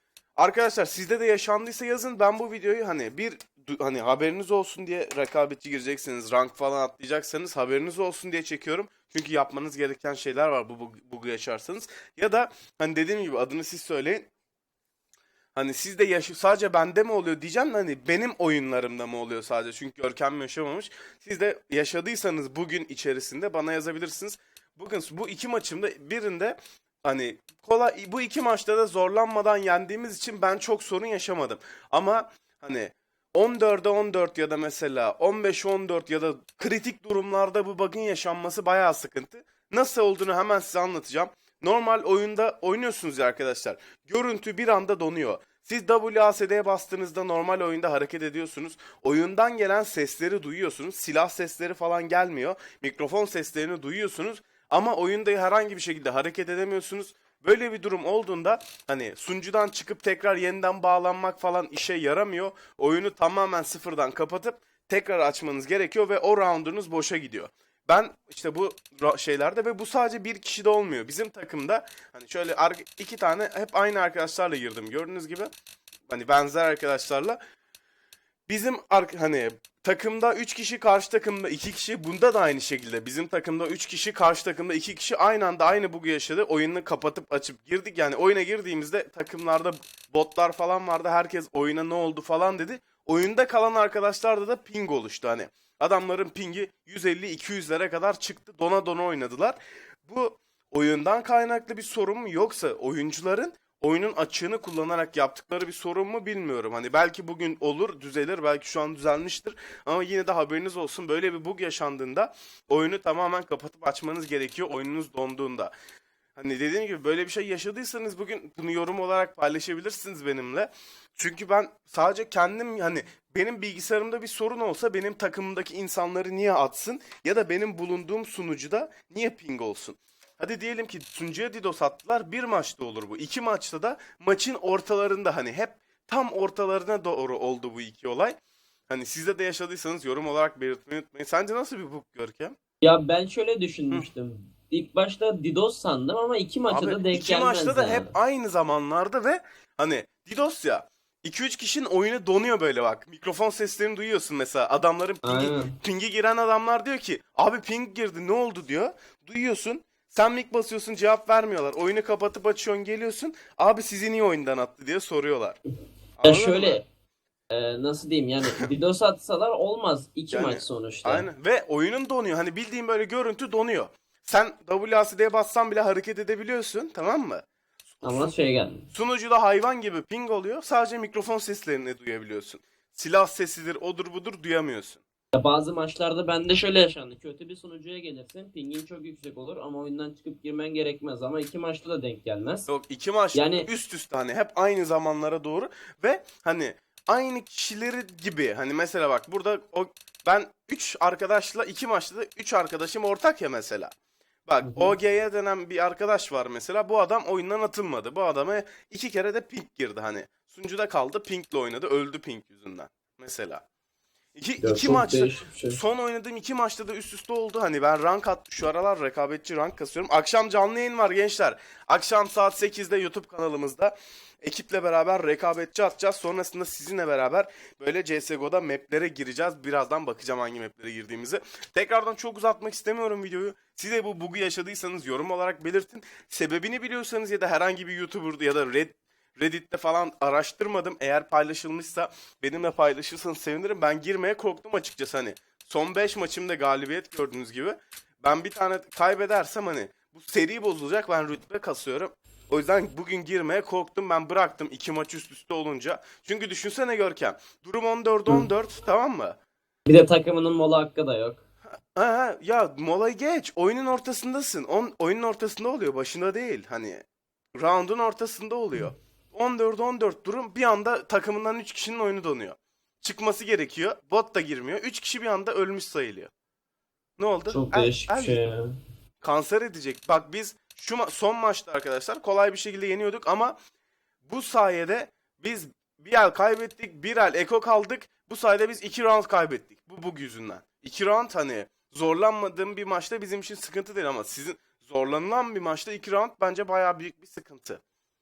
Arkadaşlar sizde de yaşandıysa yazın. Ben bu videoyu hani bir hani haberiniz olsun diye rekabetçi gireceksiniz, rank falan atlayacaksanız haberiniz olsun diye çekiyorum. Çünkü yapmanız gereken şeyler var bu bug- bug'u yaşarsanız. Ya da hani dediğim gibi adını siz söyleyin. Hani sizde yaşı sadece bende mi oluyor diyeceğim de hani benim oyunlarımda mı oluyor sadece çünkü Görkem yaşamamış. Siz de yaşadıysanız bugün içerisinde bana yazabilirsiniz. Bugün bu iki maçımda birinde hani kolay bu iki maçta da zorlanmadan yendiğimiz için ben çok sorun yaşamadım. Ama hani 14'e 14 ya da mesela 15'e 14 ya da kritik durumlarda bu bug'ın yaşanması bayağı sıkıntı. Nasıl olduğunu hemen size anlatacağım. Normal oyunda oynuyorsunuz ya arkadaşlar. Görüntü bir anda donuyor. Siz WASD'ye bastığınızda normal oyunda hareket ediyorsunuz. Oyundan gelen sesleri duyuyorsunuz. Silah sesleri falan gelmiyor. Mikrofon seslerini duyuyorsunuz. Ama oyunda herhangi bir şekilde hareket edemiyorsunuz. Böyle bir durum olduğunda hani sunucudan çıkıp tekrar yeniden bağlanmak falan işe yaramıyor. Oyunu tamamen sıfırdan kapatıp tekrar açmanız gerekiyor ve o roundunuz boşa gidiyor. Ben işte bu şeylerde ve bu sadece bir kişide olmuyor. Bizim takımda hani şöyle iki tane hep aynı arkadaşlarla girdim gördüğünüz gibi. Hani benzer arkadaşlarla. Bizim hani takımda 3 kişi karşı takımda 2 kişi bunda da aynı şekilde. Bizim takımda 3 kişi karşı takımda 2 kişi aynı anda aynı bug'u yaşadı. Oyunu kapatıp açıp girdik. Yani oyuna girdiğimizde takımlarda botlar falan vardı. Herkes oyuna ne oldu falan dedi. Oyunda kalan arkadaşlarda da ping oluştu hani. Adamların pingi 150-200'lere kadar çıktı. Dona dona oynadılar. Bu oyundan kaynaklı bir sorun mu yoksa oyuncuların oyunun açığını kullanarak yaptıkları bir sorun mu bilmiyorum. Hani belki bugün olur, düzelir, belki şu an düzelmiştir. Ama yine de haberiniz olsun böyle bir bug yaşandığında oyunu tamamen kapatıp açmanız gerekiyor oyununuz donduğunda. Hani dediğim gibi böyle bir şey yaşadıysanız bugün bunu yorum olarak paylaşabilirsiniz benimle. Çünkü ben sadece kendim hani benim bilgisayarımda bir sorun olsa benim takımımdaki insanları niye atsın ya da benim bulunduğum sunucuda niye ping olsun? Hadi diyelim ki sunucuya DDoS attılar bir maçta olur bu. İki maçta da maçın ortalarında hani hep tam ortalarına doğru oldu bu iki olay. Hani sizde de yaşadıysanız yorum olarak belirtmeyi unutmayın. Sence nasıl bir bug Görkem? Ya ben şöyle düşünmüştüm. İlk başta DDoS sandım ama iki maça Abi da denk iki gelmez maçta da yani. hep aynı zamanlarda ve hani DDoS ya 2-3 kişinin oyunu donuyor böyle bak. Mikrofon seslerini duyuyorsun mesela. Adamların pingi, Aynen. pingi giren adamlar diyor ki abi ping girdi ne oldu diyor. Duyuyorsun. Sen mic basıyorsun cevap vermiyorlar. Oyunu kapatıp açıyorsun geliyorsun. Abi sizi niye oyundan attı diye soruyorlar. Ya Anladın mı? şöyle e, nasıl diyeyim yani DDoS atsalar olmaz. iki Yani, maç sonuçta. Aynen. Ve oyunun donuyor. Hani bildiğin böyle görüntü donuyor. Sen WASD'ye bassan bile hareket edebiliyorsun tamam mı? Ama şey geldi. Sunucuda hayvan gibi ping oluyor. Sadece mikrofon seslerini duyabiliyorsun. Silah sesidir, odur budur duyamıyorsun. Ya bazı maçlarda bende şöyle yaşandı. Kötü bir sunucuya gelirsin. Pingin çok yüksek olur ama oyundan çıkıp girmen gerekmez. Ama iki maçta da denk gelmez. Yok iki maç Yani- üst üste hani hep aynı zamanlara doğru ve hani aynı kişileri gibi hani mesela bak burada o ben 3 arkadaşla iki maçta da 3 arkadaşım ortak ya mesela. Bak. OG'ye denen bir arkadaş var mesela. Bu adam oyundan atılmadı. Bu adama iki kere de ping girdi hani. Sunucuda kaldı pingle oynadı. Öldü ping yüzünden. Mesela. İki, Ya iki maçta şey. son oynadığım iki maçta da üst üste oldu. Hani ben rank attım. Şu aralar rekabetçi rank kasıyorum. Akşam canlı yayın var gençler. Akşam saat 8'de YouTube kanalımızda ekiple beraber rekabetçi atacağız. Sonrasında sizinle beraber böyle CSGO'da maplere gireceğiz. Birazdan bakacağım hangi maplere girdiğimizi. Tekrardan çok uzatmak istemiyorum videoyu. Siz de bu bug'u yaşadıysanız yorum olarak belirtin. Sebebini biliyorsanız ya da herhangi bir YouTuber ya da Red Reddit'te falan araştırmadım. Eğer paylaşılmışsa benimle paylaşırsanız sevinirim. Ben girmeye korktum açıkçası hani. Son 5 maçımda galibiyet gördüğünüz gibi. Ben bir tane kaybedersem hani bu seri bozulacak. Ben rütbe kasıyorum. O yüzden bugün girmeye korktum. Ben bıraktım iki maç üst üste olunca. Çünkü düşünsene Görkem. Durum 14-14 tamam mı? Bir de takımının mola hakkı da yok. Ha, ha, ya molayı geç. Oyunun ortasındasın. On, oyunun ortasında oluyor. Başında değil. Hani round'un ortasında oluyor. 14-14 durum bir anda takımından 3 kişinin oyunu donuyor. çıkması gerekiyor. Bot da girmiyor. 3 kişi bir anda ölmüş sayılıyor. Ne oldu? Çok El- değişik el şey ya. kanser edecek. Bak biz şu ma- son maçta arkadaşlar kolay bir şekilde yeniyorduk ama bu sayede biz bir el kaybettik, bir el eko kaldık. Bu sayede biz iki round kaybettik. Bu bug yüzünden. İki round hani zorlanmadığım bir maçta bizim için sıkıntı değil ama sizin zorlanılan bir maçta iki round bence bayağı büyük bir sıkıntı.